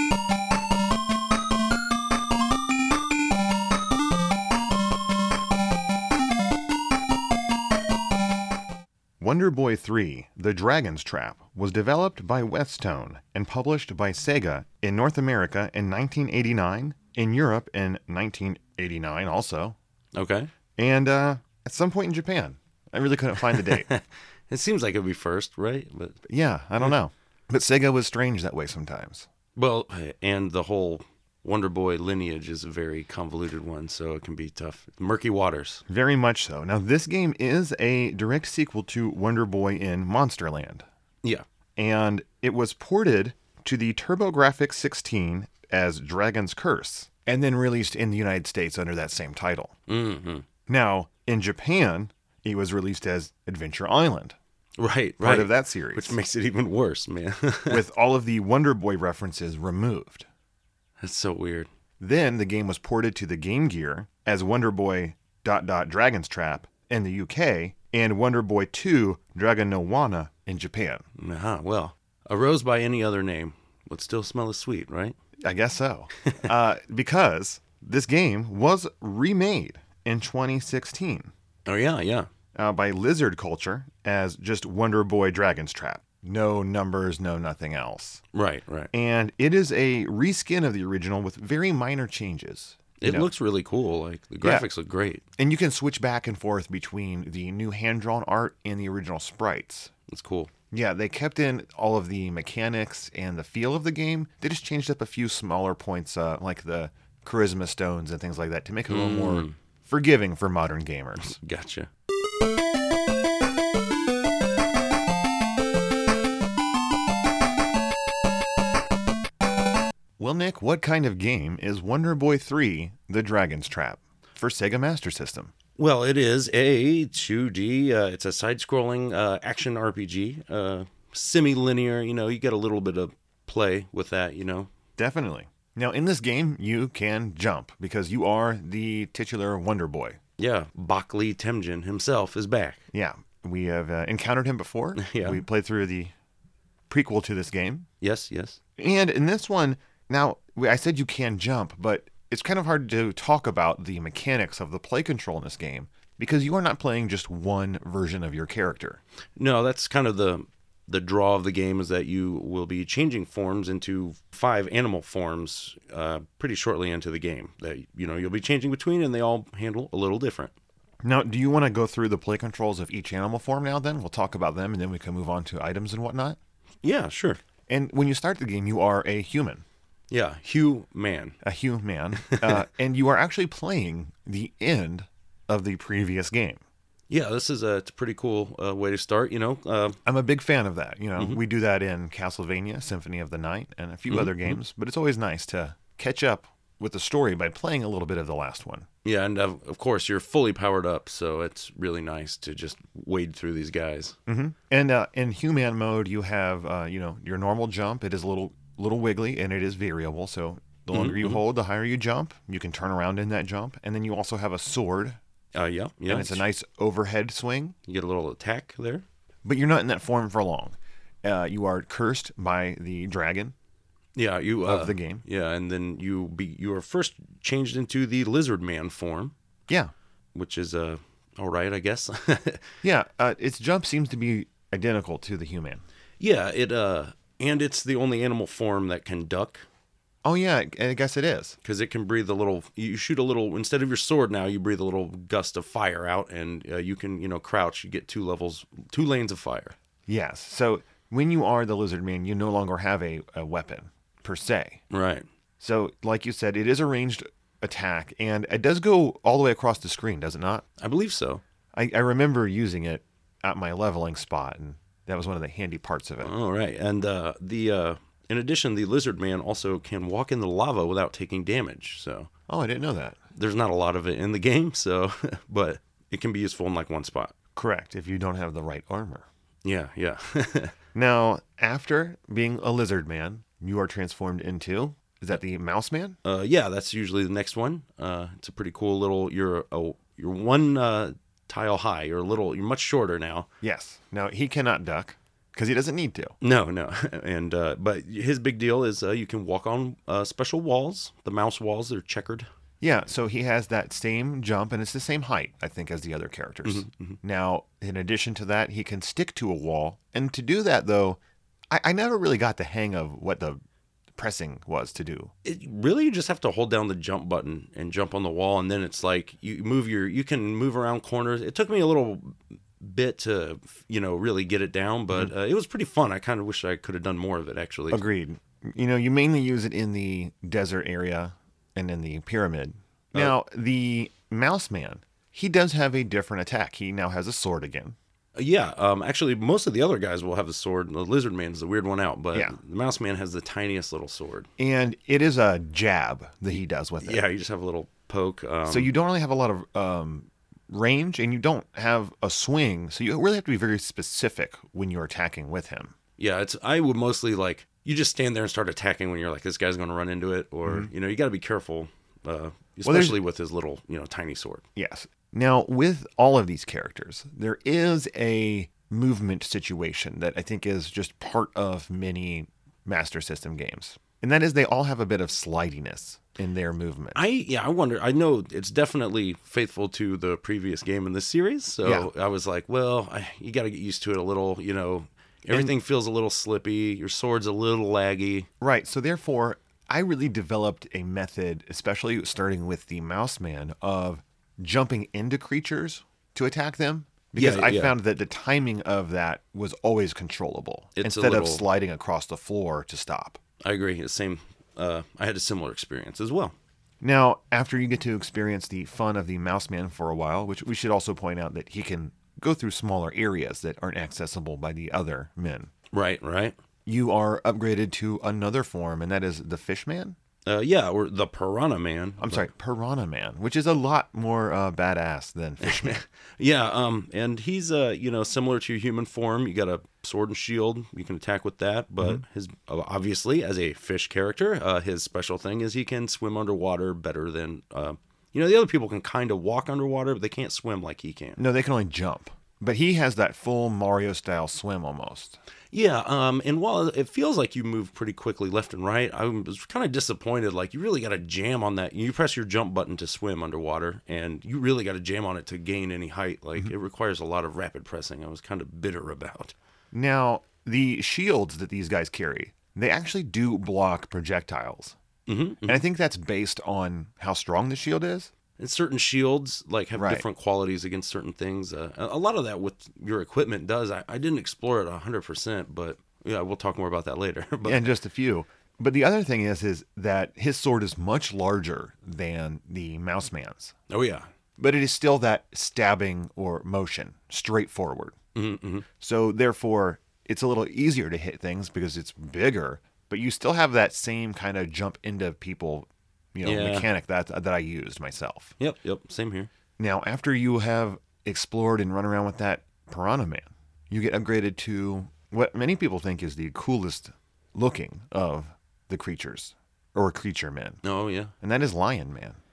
Wonder Boy 3 The Dragon's Trap was developed by Westone and published by Sega in North America in 1989, in Europe in 1989 also, Okay. and uh, at some point in Japan. I really couldn't find the date. It seems like it'd be first, right? But yeah, I don't know. But Sega was strange that way sometimes. well, and the whole Wonder Boy lineage is a very convoluted one, so it can be tough. Murky waters. Very much so. Now, this game is a direct sequel to Wonder Boy in Monsterland, Yeah. and it was ported to the TurboGrafx 16 as Dragon's Curse, and then released in the United States under that same title. hmm Now, in Japan, it was released as Adventure Island, Right, right. part of that series, Which makes it even worse, man. with all of the Wonder Boy references removed. That's so weird. Then the game was ported to the Game Gear as Wonder Boy dot dot Dragon's Trap in the UK and Wonder Boy 2 Dragon no Wana in Japan. Ah, well, a rose by any other name would still smell as sweet, right? I guess so. uh, because this game was remade in 2016 Oh, yeah, yeah. uh, by Lizard Culture as just Wonder Boy Dragon's Trap. No numbers, no nothing else. Right, right. And it is a reskin of the original with very minor changes. It looks really cool. Like the Yeah. graphics look great. And you can switch back and forth between the new hand drawn art and the original sprites. It's cool. Yeah, they kept in all of the mechanics and the feel of the game. They just changed up a few smaller points, uh, like the charisma stones and things like that, to make it a little more forgiving for modern gamers. Gotcha. Well, Nick, what kind of game is Wonder Boy 3 The Dragon's Trap for Sega Master System? Well, it is a 2D. Uh, it's a side-scrolling uh, action RPG, uh, semi-linear. You know, you get a little bit of play with that. You know, Definitely. Now, in this game, you can jump because you are the titular Wonder Boy. yeah. Bakley Temjin himself is back. Yeah, we have uh, encountered him before. Yeah. We played through the prequel to this game. Yes, yes. And in this one, now we- I said you can jump, but it's kind of hard to talk about the mechanics of the play control in this game because you are not playing just one version of your character. No, that's kind of the the draw of the game is that you will be changing forms into five animal forms uh, pretty shortly into the game. That you know you'll be changing between, and they all handle a little different. Now, do you want to go through the play controls of each animal form now then? We'll talk about them and then we can move on to items and whatnot. Yeah, sure. And when you start the game, you are a human. Yeah, Hugh Man. a human, uh, and you are actually playing the end of the previous game. Yeah, this is a, it's a pretty cool uh, way to start. You know, uh, I'm a big fan of that. You know, we do that in Castlevania, Symphony of the Night, and a few other games, but it's always nice to catch up with the story by playing a little bit of the last one. yeah, and of, of course you're fully powered up, so it's really nice to just wade through these guys. Mm-hmm. And uh, in human mode, you have uh, you know your normal jump. It is a little little wiggly and it is variable. So the longer you hold, the higher you jump. You can turn around in that jump, and then you also have a sword, Uh, yeah, yeah, and it's a nice overhead swing. you get a little attack there. But you're not in that form for long. Uh, you are cursed by the dragon Yeah, you uh, of the game. yeah, and then you be you are first changed into the lizard man form, Yeah, which is uh all right, I guess. yeah. Uh, its jump seems to be identical to the human. yeah, it uh and it's the only animal form that can duck Oh yeah, I- I guess it is. because it can breathe a little. You shoot a little instead of your sword now. You breathe a little gust of fire out, and uh, you can you know crouch. You get two levels, two lanes of fire. Yes. So when you are the lizard man, you no longer have a, a weapon per se. Right. So like you said, it is a ranged attack, and it does go all the way across the screen, does it not? I believe so. I, I remember using it at my leveling spot, and that was one of the handy parts of it. All right. And uh, the uh, in addition, the lizard man also can walk in the lava without taking damage. So Oh, I didn't know that. there's not a lot of it in the game. So, but it can be useful in like one spot. Correct, if you don't have the right armor. Yeah, yeah. Now, after being a lizard man, you are transformed into is that the mouse man? uh, yeah, that's usually the next one. Uh, it's a pretty cool little. You're a, you're one uh, tile high. You're a little. You're much shorter now. Yes. Now he cannot duck because he doesn't need to. No, no. And uh, but his big deal is uh, you can walk on uh, special walls. The mouse walls they're checkered. Yeah, so he has that same jump and it's the same height, I think, as the other characters. Now, in addition to that, he can stick to a wall. And to do that, though, I, I never really got the hang of what the pressing was to do. It, really, you just have to hold down the jump button and jump on the wall, and then it's like you move your. You can move around corners. It took me a little bit to you know really get it down, but Mm-hmm. uh, it was pretty fun. I kind of wish I could have done more of it actually. Agreed. You know, you mainly use it in the desert area and in the pyramid. Now, the mouse man, he does have a different attack. He now has a sword again. Yeah, um, actually, most of the other guys will have a sword. The lizard man is the weird one out, but Yeah. the mouse man has the tiniest little sword. And it is a jab that he does with it. Yeah, you just have a little poke. Um, So you don't really have a lot of um, range, and you don't have a swing. So you really have to be very specific when you're attacking with him. yeah, it's I would mostly like you just stand there and start attacking when you're like this guy's going to run into it, or you know you got to be careful, uh, there's- especially with his little you know tiny sword. Yes. Now, with all of these characters, there is a movement situation that I think is just part of many Master System games, and that is they all have a bit of slidiness in their movement. I yeah, I wonder. I know it's definitely faithful to the previous game in this series, so I was like, well, I, you got to get used to it a little, you know. Everything feels a little slippy. Your sword's a little laggy. Right. So therefore, I really developed a method, especially starting with the mouse man, of jumping into creatures to attack them. Because Yeah, I yeah. found that the timing of that was always controllable It's a instead of little- sliding across the floor to stop. I agree. The same. Uh, I had a similar experience as well. Now, after you get to experience the fun of the mouse man for a while, which we should also point out that he can go through smaller areas that aren't accessible by the other men, Right. Right. you are upgraded to another form, and that is the fish man. Uh, yeah. Or the Piranha Man. I'm sorry, Piranha Man, which is a lot more uh, badass than Fishman. Yeah. Um. And he's uh. You know, similar to your human form. You got a sword and shield. You can attack with that. But his uh, obviously as a fish character, uh, his special thing is he can swim underwater better than uh. You know, the other people can kind of walk underwater, but they can't swim like he can. no, they can only jump. But he has that full Mario style swim almost. Yeah, um, and while it feels like you move pretty quickly left and right, I was kind of disappointed. Like you really got to jam on that. You press your jump button to swim underwater, and you really got to jam on it to gain any height. Like it requires a lot of rapid pressing. I was kind of bitter about. Now, the shields that these guys carry, they actually do block projectiles. Mhm, And I think that's based on how strong the shield is. And certain shields like have Right. different qualities against certain things. Uh, a a lot of that with your equipment does. I, I didn't explore it hundred percent, but yeah, we'll talk more about that later. but and just a few. But the other thing is is that his sword is much larger than the mouse man's. oh yeah, But it is still that stabbing or motion, straightforward. Mhm, mhm. So therefore, it's a little easier to hit things because it's bigger, but you still have that same kind of jump into people, you know, Yeah. mechanic that that I used myself. yep, yep, same here. Now, after you have explored and run around with that Piranha Man, you get upgraded to what many people think is the coolest looking of the creatures or creature men, Oh yeah. and that is Lion Man.